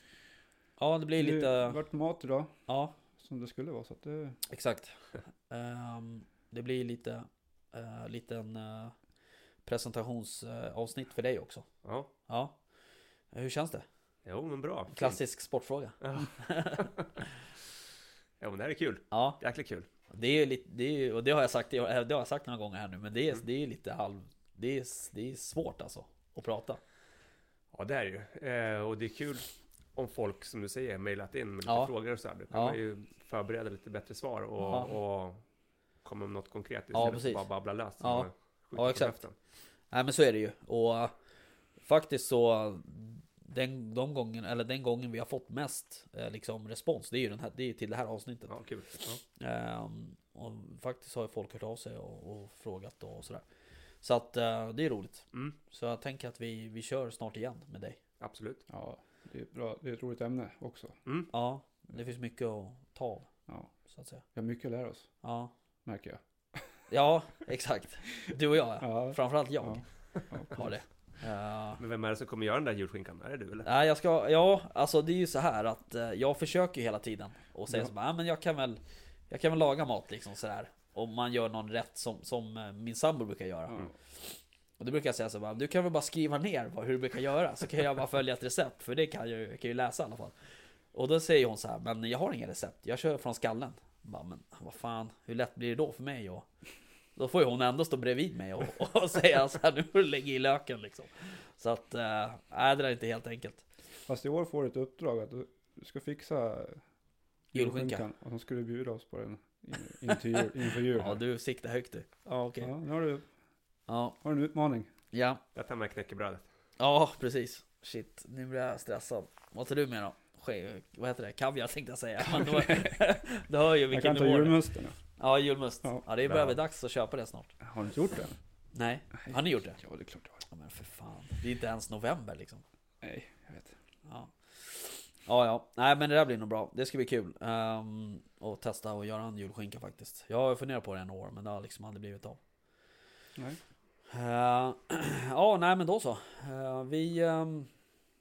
Ja, det blir Det lite... vart mat idag, Ja, som det skulle vara. Så att det, exakt. Ehm, det blir lite... Uh, liten presentationsavsnitt för dig också. Ja, Ja. Hur känns det? jo men bra. Fint. Klassisk sportfråga. Ja. jo men det här är kul. Ja, Jäkligt kul. det är ju lite... Det är, ju- och det har, jag sagt, det har jag sagt några gånger här nu, men det är, Mm. det är lite halv... Det är, det är svårt alltså, att prata. Ja det är det ju. Eh, och det är kul om folk som du säger mejlat in med lite Ja. frågor och så här. Då kan Ja. man ju förbereda lite bättre svar och, Ja. och komma med något konkret Ja, istället för precis. att bara babbla löst. som Ja. man skjuter Ja, på exakt. höften. Nej men så är det ju och äh, faktiskt så äh, den, de gången, eller den gången vi har fått mest äh, liksom, respons det är ju den här, det är ju till det här avsnittet. Ja, kul. Ja. Ehm, och faktiskt har ju folk hört av sig och, och frågat och sådär. Så att äh, det är roligt. Mm, Så jag tänker att vi, vi kör snart igen med dig. absolut. ja, det är, ett bra, det är ett roligt ämne också. Mm, Ja, det finns mycket att ta av Ja, så att säga. vi har mycket att lära oss, Ja, märker jag. ja exakt. Du och jag, ja. Ja, framförallt jag ja, ja. har det. Ehm, men vem är det som kommer göra den där julskinkan? Är det du eller? Nej jag ska, ja alltså det är ju så här att eh, jag försöker ju hela tiden och säga Ja. så bara, "Ja, men jag kan väl Jag kan väl laga mat liksom sådär Om man gör någon rätt som, som eh, min sambo brukar göra Ja. Och då brukar jag säga så bara, du kan väl bara skriva ner vad, hur du brukar göra Så kan jag bara följa ett recept för det kan jag, ju- jag kan ju läsa i alla fall Och då säger hon så här, men jag har inga recept, jag kör från skallen Jag bara, Men vad fan, hur lätt blir det då för mig? Och, då får ju hon ändå stå bredvid mig och, och säga så här, nu får du lägga i löken liksom Så att, eh, nej det där är inte helt enkelt Fast i år får du ett uppdrag att du du ska fixa Julskinka. julskinkan, Och så ska du bjuda oss på den in- in till jul, inför jul. Ja, du siktar högt du. Ja, okej. Ja, nu har du, Ja. har du en utmaning. ja. Jag tar med knäckebrödet. Ja, precis. Shit, nu blir jag stressad. Vad tar du med då? Ske, vad heter det? Kaviar tänkte jag säga. Men då, du hör ju Jag vilken kan ta nivå det är. julmusten. nu. Ja, julmust. Ja. Ja, det börjar Ja. väl dags att köpa det snart. Har du inte gjort det? Nej, har ni gjort det? Ja, det är klart du har. Ja, men för fan. Det är inte ens november liksom. Nej, jag vet. Ja. ja, ja. Nej, men det där blir nog bra. Det ska bli kul. ehm, att testa och göra en julskinka faktiskt. Jag har funderat på det i några år, men det har liksom aldrig blivit av. Nej. Eh, ja, nej men då så. Eh, vi ehm,